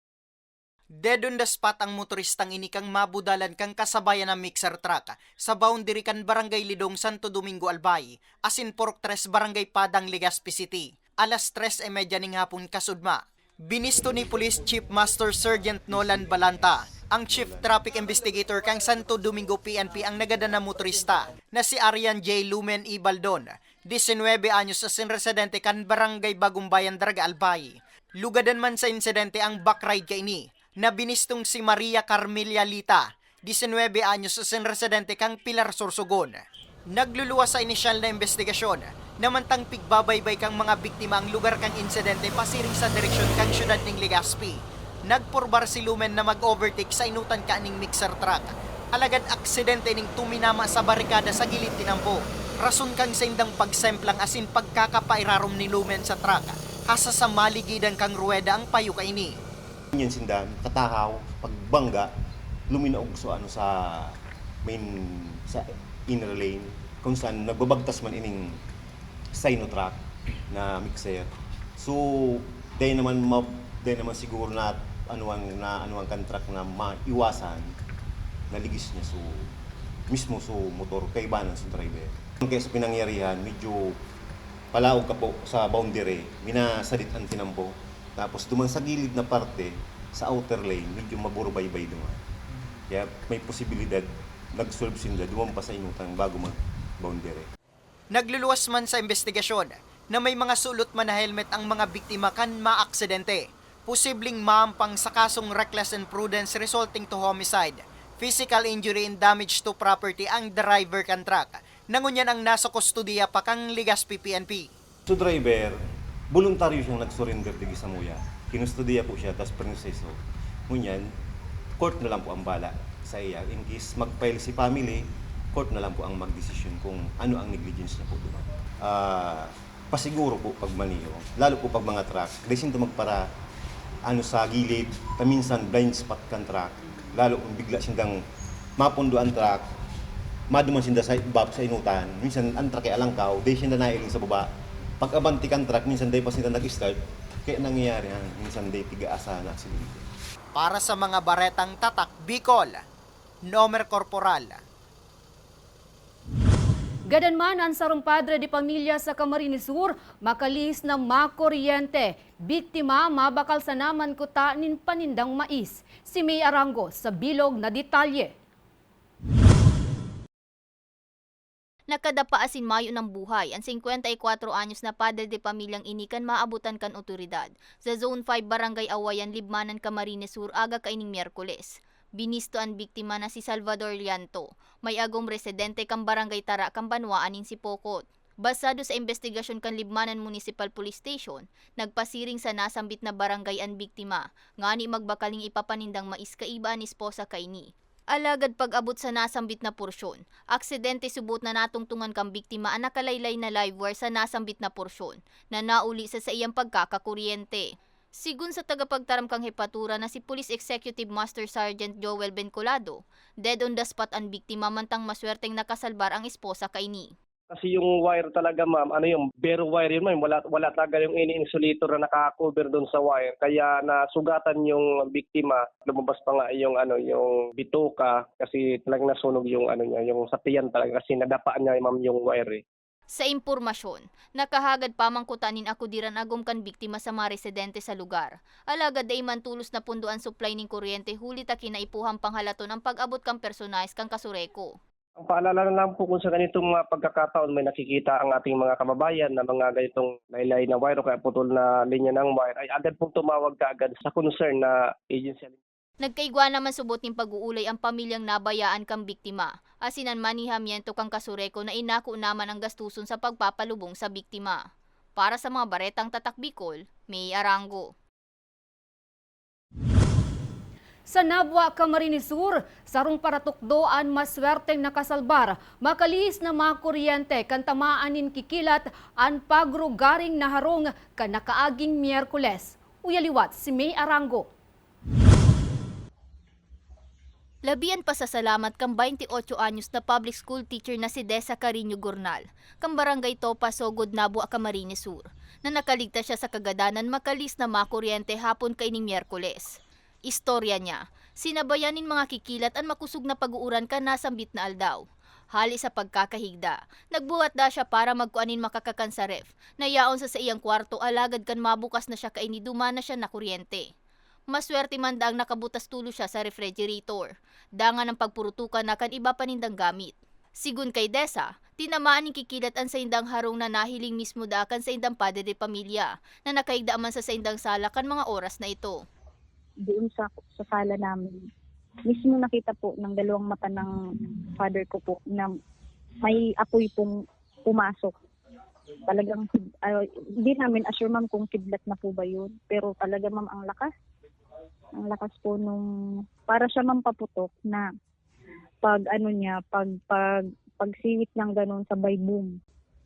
Dead on the spot ang motoristang inikang mabudalan kang kasabayan ng mixer truck sa boundary kan Barangay Lidong Santo Domingo Albay, asin Pork Tres Barangay Padang Legazpi City. Alas 3 e ning hapon kasudma. Binisto ni Police Chief Master Sergeant Nolan Balanta, ang Chief Traffic Investigator kang Santo Domingo PNP ang nagada na motorista na si Arian J. Lumen Ibaldon, 19 anyos sa residente kan Barangay Bagumbayan Draga Albay. Lugadan man sa insidente ang backride kay ni na binistong si Maria Carmelia Lita, 19 anyos sa residente kang Pilar Sorsogon. Nagluluwas sa inisyal na investigasyon, namantang pigbabaybay kang mga biktima ang lugar kang insidente pasiring sa direksyon kang syudad ng Legazpi. Nagporbar si Lumen na mag-overtake sa inutan ka ning mixer truck. Alagad aksidente ning tuminama sa barikada sa gilid tinampo. Rason kang sa indang pagsemplang asin pagkakapairarom ni Lumen sa truck. Hasa sa maligidan kang ruweda ang payo kay Yan sindan, katahaw, pagbangga, luminaog so ano sa main sa inner lane kung saan nagbabagtas man ining Sinotrack na mixer. So, dahil naman ma, dahil naman siguro na ano ang na ano ang contract na maiwasan naligis niya so mismo so motor kay banan sa driver. Kaya sa pinangyarihan, medyo palaog ka po sa boundary, minasalit ang tinampo. Tapos duman sa gilid na parte, sa outer lane, medyo maburubaybay duman. Kaya may posibilidad, nag-solve sila, duman pa sa inutan bago mag-boundary. Nagluluwas man sa investigasyon na may mga sulot man na helmet ang mga biktima kan maaksidente. Posibleng maampang sa kasong reckless imprudence resulting to homicide, physical injury and damage to property ang driver kan truck. Nangunyan ang nasa kustudiya pa kang Ligaspi PNP. So driver, voluntaryo siyang nag-surrender digi sa muya. Kinustudiya po siya, tapos prinseso. Ngunyan, court na lang po ang bala sa iya. In case mag-file si family, court na lang po ang mag-decision kung ano ang negligence niya po doon. Ah, pasiguro po pag maniyo, lalo po pag mga truck, desin to magpara ano sa gilid, paminsan blind spot kan truck, lalo kung bigla sindang mapundo ang truck, maduman sinda sa bab sa inutan, minsan ang truck ay alangkaw, di sinda nailing sa baba. Pag abanti kan truck, minsan di pa sinda nag-start, kaya nangyayari yan, minsan di tiga-asa na aksidente. Para sa mga baretang tatak Bicol, Nomer Corporal, Gadanman ang sarong padre di pamilya sa Camarines Sur, makalis na makuryente. Biktima mabakal sa naman kuta nin panindang mais. Si May Arango sa bilog na detalye. Nakadapaasin Mayo ng buhay ang 54 anyos na padre de pamilyang inikan maabutan kan otoridad sa Zone 5 Barangay Awayan, Libmanan, Camarines Sur aga kaining Miyerkules. Binisto ang biktima na si Salvador Lianto, may agong residente kang barangay Tara kang Banwaan in Sipokot. Basado sa investigasyon kan Libmanan Municipal Police Station, nagpasiring sa nasambit na barangay ang biktima, ngani magbakaling ipapanindang mais kaiba ni esposa kaini. Alagad pag-abot sa nasambit na porsyon, aksidente subot na natungtungan kang biktima ang nakalaylay na live wire sa nasambit na porsyon na nauli sa sa iyang pagkakakuryente. Sigun sa tagapagtaram kang hepatura na si Police Executive Master Sergeant Joel Bencolado, dead on the spot ang biktima mantang maswerteng nakasalbar ang esposa kaini. Kasi yung wire talaga ma'am, ano yung bare wire yun ma'am, wala, wala talaga yung ini-insulator na naka-cover doon sa wire. Kaya nasugatan yung biktima, lumabas pa nga yung ano yung bituka kasi talagang nasunog yung ano niya, yung sa tiyan talaga kasi nadapa niya ma'am yung wire eh. Sa impormasyon, nakahagad pamangkutanin ako diran agom kan biktima sa mga residente sa lugar. Alagad day man tulos na pundo ang supply ning kuryente huli ta kinaipuhang panghalaton ang pag-abot kang personalis kang kasureko. Ang paalala na lang po kung sa ganitong mga pagkakataon may nakikita ang ating mga kababayan na mga ganitong laylay na wire o kaya putol na linya ng wire ay agad pong tumawag ka agad sa concern na agency. Nagkaigwa naman subot ng pag-uulay ang pamilyang nabayaan kang biktima. Asinan manihamiento kang kasureko na inako naman ang gastuson sa pagpapalubong sa biktima. Para sa mga baretang tatak Bicol, May Arango. Sa Nabwa, Camarines Sur, sarong paratukdoan maswerteng nakasalbar, makalis na mga kuryente kan tamaanin kikilat an pagrugaring naharong kanakaaging Miyerkules. Uyaliwat si May Arango. Labian pa sa salamat kang 28 anyos na public school teacher na si Desa Carino Gornal, kang barangay Topa Sogod Nabu Camarines Sur, na nakaligtas siya sa kagadanan makalis na makuryente hapon kaining Miyerkules. Istorya niya, sinabayanin mga kikilat ang makusog na pag-uuran ka nasambit na aldaw. Hali sa pagkakahigda, nagbuhat da siya para magkuanin makakakan sa ref, nayaon sa sa iyang kwarto alagad kan mabukas na siya kaini dumana siya na kuryente. Maswerte man daang nakabutas tulo siya sa refrigerator. Dangan ng pagpurutukan na kan iba panindang gamit. Sigun kay Desa, tinamaan ni kikilat ang sa indang harong na nahiling mismo dakan sa indang padre de pamilya na nakaigda man sa sa indang sala kan mga oras na ito. Doon sa sa sala namin. Mismo nakita po ng dalawang mata ng father ko po na may apoy pong pumasok. Talagang ah, hindi namin assure ma'am kung kidlat na po ba yun. Pero talaga ma'am ang lakas. Ang lakas po nung para siya ma'am paputok na pag ano niya, pag pag pagsiwit ng ganun sabay boom.